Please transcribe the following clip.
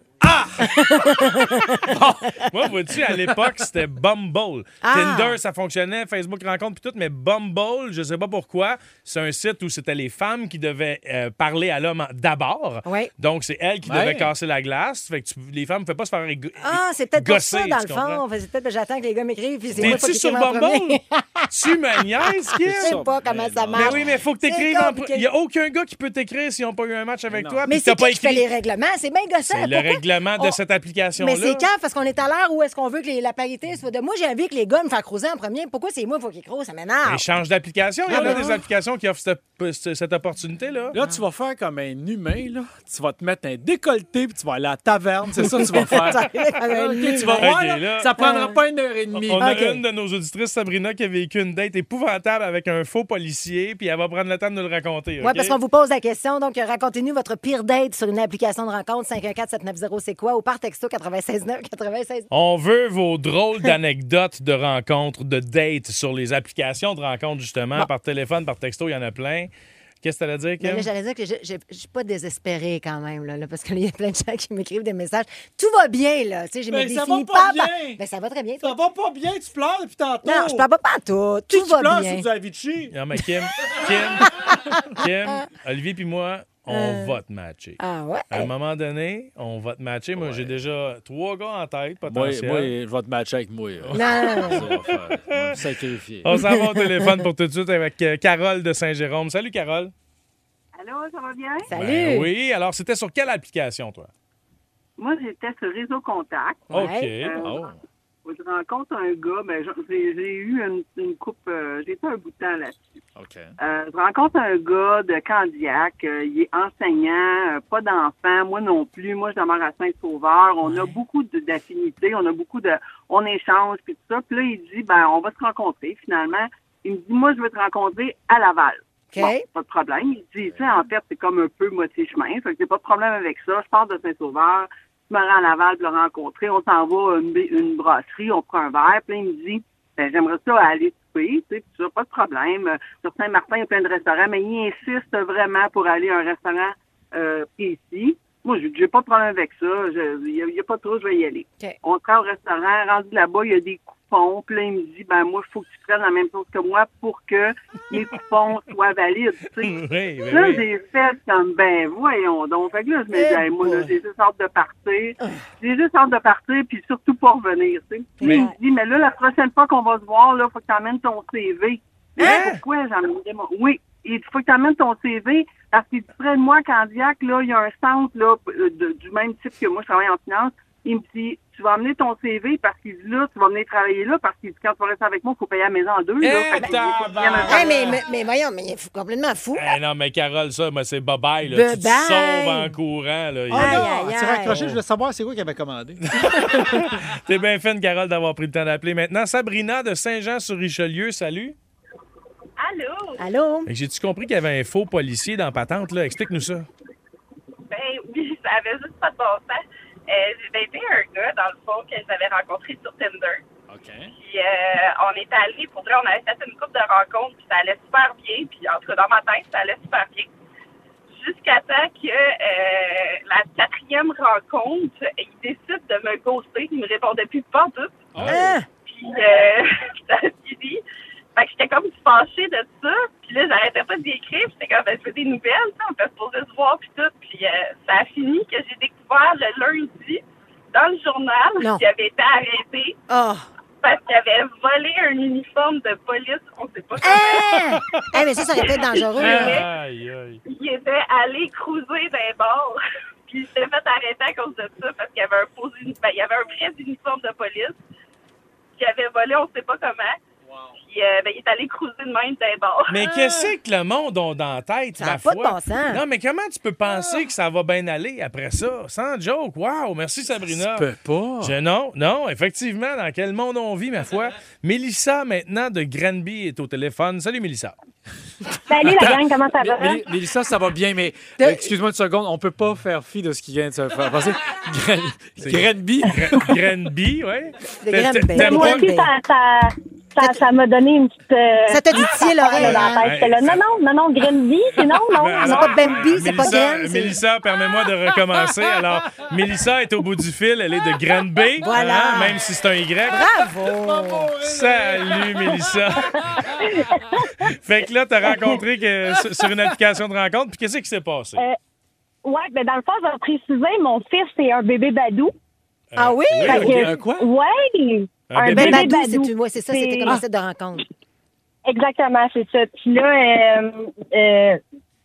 Moi, vois-tu, à l'époque, c'était Bumble. Ah. Tinder, ça fonctionnait, Facebook rencontre puis tout, mais Bumble, je sais pas pourquoi, c'est un site où c'était les femmes qui devaient euh, parler à l'homme d'abord. Oui. Donc, c'est elles qui Ouais. devaient casser la glace. Fait que tu- les femmes ne pouvaient pas se faire Ah, c'est peut-être pour ça, dans le comprends? fond. C'est peut-être que j'attends que les gars m'écrivent, puis c'est moi qui sur Bumble? tu me niaises, Kim? Je sais pas comment ça marche. Mais oui, mais il faut que tu C'est écrives. En... Il n'y a aucun gars qui peut t'écrire s'ils n'ont pas eu un match avec non. toi. Mais c'est pas qui qui fait écrit. les règlements? C'est bien gossant. Règlement de On- cette application-là. Mais c'est quand? Parce qu'on est à l'heure où est-ce qu'on veut que les- la parité soit de. Moi, j'ai envie que les gars me fassent creuser en premier. Pourquoi c'est moi qu'il faut qu'ils creusent? Ça m'énerve. Mais change d'application. Il y en a des applications qui offrent cette, opportunité-là. Là, tu vas faire comme un humain, là. Tu vas te mettre un décolleté, puis tu vas aller à la taverne. C'est ça que tu vas faire. Ça arrive comme un OK, tu vas voir, OK, là, là. ça prendra pas une heure et demie. On a OK. une de nos auditrices, Sabrina, qui a vécu une date épouvantable avec un faux policier, puis elle va prendre le temps de nous le raconter. Oui, parce qu'on vous pose la question. Donc, euh, racontez-nous votre pire date sur une application de rencontre 514-790 c'est quoi? Ou par texto 969 96. On veut vos drôles d'anecdotes de rencontres, de dates sur les applications de rencontres, justement, par téléphone, par texto, il y en a plein. Qu'est-ce que tu à dire, Mais Kim? j'allais dire que je je suis pas désespérée quand même, là, là, parce qu'il y a plein de gens qui m'écrivent des messages. Tout va bien, là. Tu sais, je me Mais ça définis va pas bien. Ben, ça va très bien. Ça va pas bien, tu pleures depuis tantôt. Non, je parle pas. Qui Tout qui va pleure bien. sur du Avicii? Non, mais Kim, Kim, Kim, Olivier puis moi, on va te matcher. Ah ouais? À un moment donné, on va te matcher. Moi, j'ai déjà trois gars en tête, Moi, potentiels. moi, je vais te matcher avec moi. là. Non, non, Ça non. va faire. On va me sacrifier. On s'en va au téléphone pour tout de suite avec euh, Carole de Saint-Jérôme. Salut, Carole. Allô, ça va bien? Salut. Ben oui, alors c'était sur quelle application, toi? moi, j'étais sur Réseau Contact. OK. Ouais. Oh. Je rencontre un gars, ben, j'ai eu une, une coupe, euh, j'ai fait un bout de temps là-dessus. Euh, je rencontre un gars de Candiac, euh, il est enseignant, pas d'enfant, moi non plus, moi je demeure à Saint-Sauveur, on a beaucoup d'affinités, on a beaucoup de, on échange, puis tout ça, puis là il dit, ben on va se rencontrer finalement. Il me dit, moi je veux te rencontrer à Laval. OK. Bon, pas de problème. Il dit, tu sais, en fait, c'est comme un peu moitié chemin, fait que j'ai pas de problème avec ça. Je pars de Saint-Sauveur, je me rends à Laval pour le rencontrer, on s'en va à une, brasserie, on prend un verre, puis il me dit, ben, j'aimerais ça aller souper, tu sais, puis ça, pas de problème. Euh, Sur Saint-Martin, il y a plein de restaurants, mais il insiste vraiment pour aller à un restaurant euh, précis. Moi, j'ai pas de problème avec ça. Il y, a- a pas trop, je vais y aller. On se rend au restaurant, rendu là-bas, il y a des coupons. Puis là, il me dit, ben moi, il faut que tu prennes la même chose que moi pour que mes coupons soient valides. Tu sais. Oui, ben Là, oui. j'ai fait comme, ben, voyons donc. Fait que là, je me dis, Eh Hey, moi, là, j'ai juste hâte de partir. J'ai juste hâte de partir, puis surtout pas revenir, tu sais. Puis Mais- il me dit, mais là, la prochaine fois qu'on va se voir, là, faut que tu amènes ton CV. Mais Hein? pourquoi? J'amènerais mon... Oui, il faut que tu amènes ton CV, parce qu'il dit, près de moi, Candiac, là, il y a un centre, là, euh, de- du même type que moi, je travaille en finance. Il me dit, tu vas amener ton CV parce qu'il dit là, tu vas venir travailler là parce qu'il dit quand tu vas rester avec moi, il faut payer la maison en deux. Là. Eh, Fait que Hey, mais, mais, mais voyons, mais il est complètement fou. Eh non, mais Carole, ça, moi, c'est bye-bye. Là. Tu te sauves en courant. Là. Oh non! aïe, Tu raccroché, je voulais savoir c'est quoi qu'il avait commandé? T'es bien fine, Carole, d'avoir pris le temps d'appeler. Maintenant, Sabrina de Saint-Jean-sur-Richelieu, salut. Allô? Allô? J'ai-tu compris qu'il y avait un faux policier dans patente? là? Explique-nous ça. Ben oui, ça avait juste pas de bon sens. Euh, j'ai daté un gars, dans le fond, que j'avais rencontré sur Tinder. OK. Puis euh, on est allé, pour vrai, on avait fait une couple de rencontres, puis ça allait super bien. Puis en tout cas, dans ma tête, ça allait super bien. Jusqu'à temps que euh, la quatrième rencontre, il décide de me ghoster. Il me répondait plus pas tout. Hein? Puis euh, ça a fini. Fait que j'étais comme fâchée de ça. Puis là, j'arrêtais pas d'écrire. J'étais comme, ben, je veux des nouvelles. tu sais, On peut se poser se voir, puis tout. Puis euh, ça a fini que j'ai découvert le lundi dans le journal Non. qu'il avait été arrêté Oh! parce qu'il avait volé un uniforme de police. On sait pas comment. Hein? Hey, mais ça, ça aurait être dangereux. là. Aïe, aïe. Il était allé cruiser d'un bord. Puis il s'est fait arrêter à cause de ça parce qu'il y avait un faux ben, il y avait un vrai uniforme de police qu'il avait volé, on sait pas comment. Puis euh, ben, il est allé cruiser de même d'un bord. Mais qu'est-ce que le monde a dans la tête, Ça ma pas foi? de bon sens. Non, mais comment tu peux penser que ça va bien aller après ça? Sans joke. Wow, merci Sabrina. Tu peux pas. Je- non, non, effectivement, dans quel monde on vit, ma foi? Mélissa, maintenant, de Granby, est au téléphone. Salut, Mélissa. Salut la gang, comment ça va? Mé- Mé- Mélissa, ça va bien, mais euh, excuse-moi une seconde, on peut pas faire fi de ce qui vient de se faire passer. Gran- Granby. Gra- Granby, oui. De Granby. T'aimes Moi pas- aussi, ça, ça, ça, ça m'a donné une petite. euh, Ça t'a dit tiens l'oreille, dans la hein? tête. J'étais là, non, non, non, non, Granby, c'est non, non. C'est pas Bambi, c'est pas c'est- Mélissa, permets-moi de recommencer. Alors, Mélissa est au bout du fil. Elle est de Granby. Voilà. hein, même si c'est un Y. Bravo! Salut, Mélissa. fait que là, t'as rencontré que, sur- une application de rencontre. Puis qu'est-ce qui s'est passé? Euh, Ouais, ben dans le fond, je vais préciser, mon fils, c'est un bébé badou. Ah oui? Ok. que- Un quoi? Ouais! Un Un, bébé Ben, bébé, Badou, badou. c'est ouais, ça, c'était comme un site de rencontre. Exactement, c'est ça. Puis là, euh, euh,